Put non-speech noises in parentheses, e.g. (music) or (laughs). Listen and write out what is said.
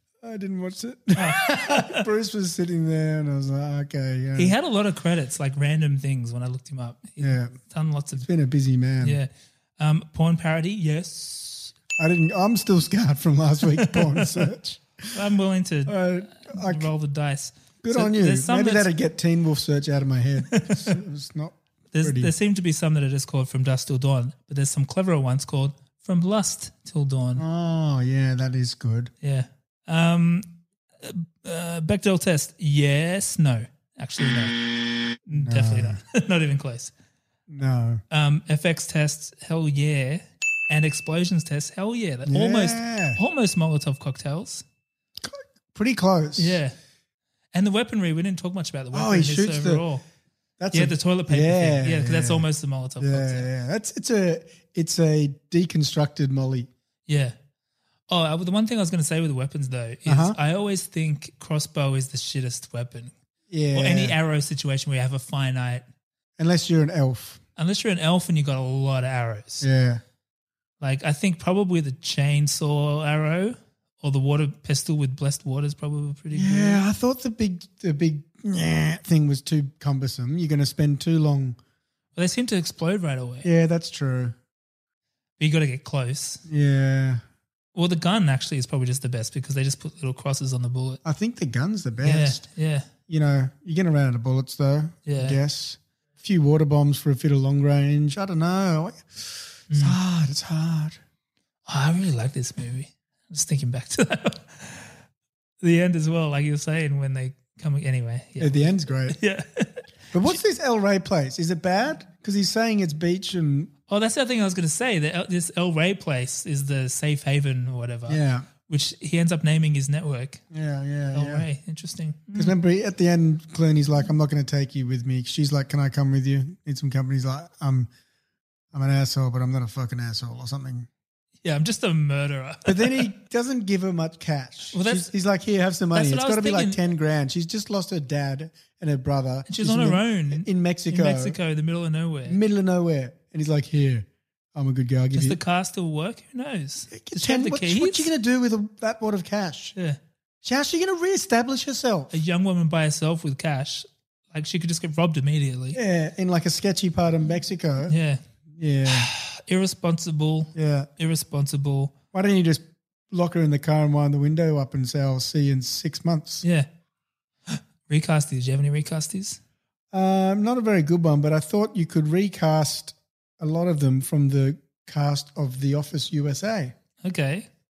I didn't watch it. (laughs) Bruce was sitting there, and I was like, okay, yeah. He had a lot of credits, like random things when I looked him up. He's Yeah. done lots of. been a busy man. Yeah. Um, porn parody, yes. I didn't. I'm still scarred from last (laughs) week's porn search. I'm willing to roll the dice. Good So on you. there's some Maybe that's- that'd get Teen Wolf search out of my (laughs) head. It's, it's not There's, pretty. there seem to be some that are just called From Dusk Till Dawn, but there's some cleverer ones called From Lust Till Dawn. Oh, yeah, that is good. Yeah. Um, uh, Bechdel test. Yes, no. Actually, no. Definitely not. (laughs) not even close. No. Um, FX tests. Hell yeah. And explosions tests. Hell yeah. They're Almost, Yeah. almost Molotov cocktails. Pretty close. Yeah. And the weaponry. We didn't talk much about the weaponry. Oh, he just shoots the- overall. that's yeah, a- the toilet paper Yeah, thing. Yeah, 'cause that's yeah. almost the Molotov yeah, cocktail. yeah. That's it's a it's a deconstructed Molly. Yeah. Oh, I- the one thing I was going to say with weapons though is Uh-huh. I always think crossbow is the shittest weapon. Yeah. Or any arrow situation where you have a finite, Unless you're an elf. unless you're an elf and you got a lot of arrows. Yeah. Like I think probably the chainsaw arrow or the water pistol with blessed water is probably pretty Yeah, I thought the big the big nyeh thing was too cumbersome. You're going to spend too long. good. But they seem to explode right away. Yeah, that's true. But you got to get close. Yeah, Well, the gun actually is probably just the best because they just put little crosses on the bullet. I think the gun's the best. Yeah. Yeah. You know, you're going to run out of bullets though. Yeah. I guess a few water bombs for a bit of long range. I don't know. Mm. It's hard. It's hard. I really like this movie. I'm just thinking back (laughs) to that. the end as well, like you were saying, when they come anyway. Yeah. At the end's great. (laughs) yeah. But what's this El Rey place? Is it bad? Because he's saying it's beach and Oh, that's the other thing I was going to say. That El- this El Rey place is the safe haven or whatever. Yeah. Which he ends up naming his network. yeah, yeah, El yeah. Rey. Interesting. Because remember, he- at the end, Clooney's like, "I'm not going to take you with me." She's like, "Can I come with you? Need some company." He's like, "I'm, I'm an asshole, but I'm not a fucking asshole or something." Yeah, I'm just a murderer. But (laughs) then he doesn't give her much cash. Well, that's- She's- he's like, "Here, have some money. that's what It's I got to was be like thinking. ten grand." She's just lost her dad and her brother. And she's on in her the- own in Mexico, in Mexico, the middle of nowhere. middle of nowhere, and he's like, "Here, I'm a good guy. I'll give Does you the car still work? Who knows? Does she have ten. the What, keys? what you going to do with a, that wad of cash? Yeah. How's she going to reestablish herself? a young woman by herself with cash, like she could just get robbed immediately. Yeah, in like a sketchy part of Mexico. Yeah. Yeah. Irresponsible. Yeah. Irresponsible. Why don't you just lock her in the car and wind the window up and say, I'll see you in six months? Yeah. (gasps) Recasties. Do you have any recasties? Um, not a very good one, but I thought you could recast a lot of them from the cast of The Office USA. Okay.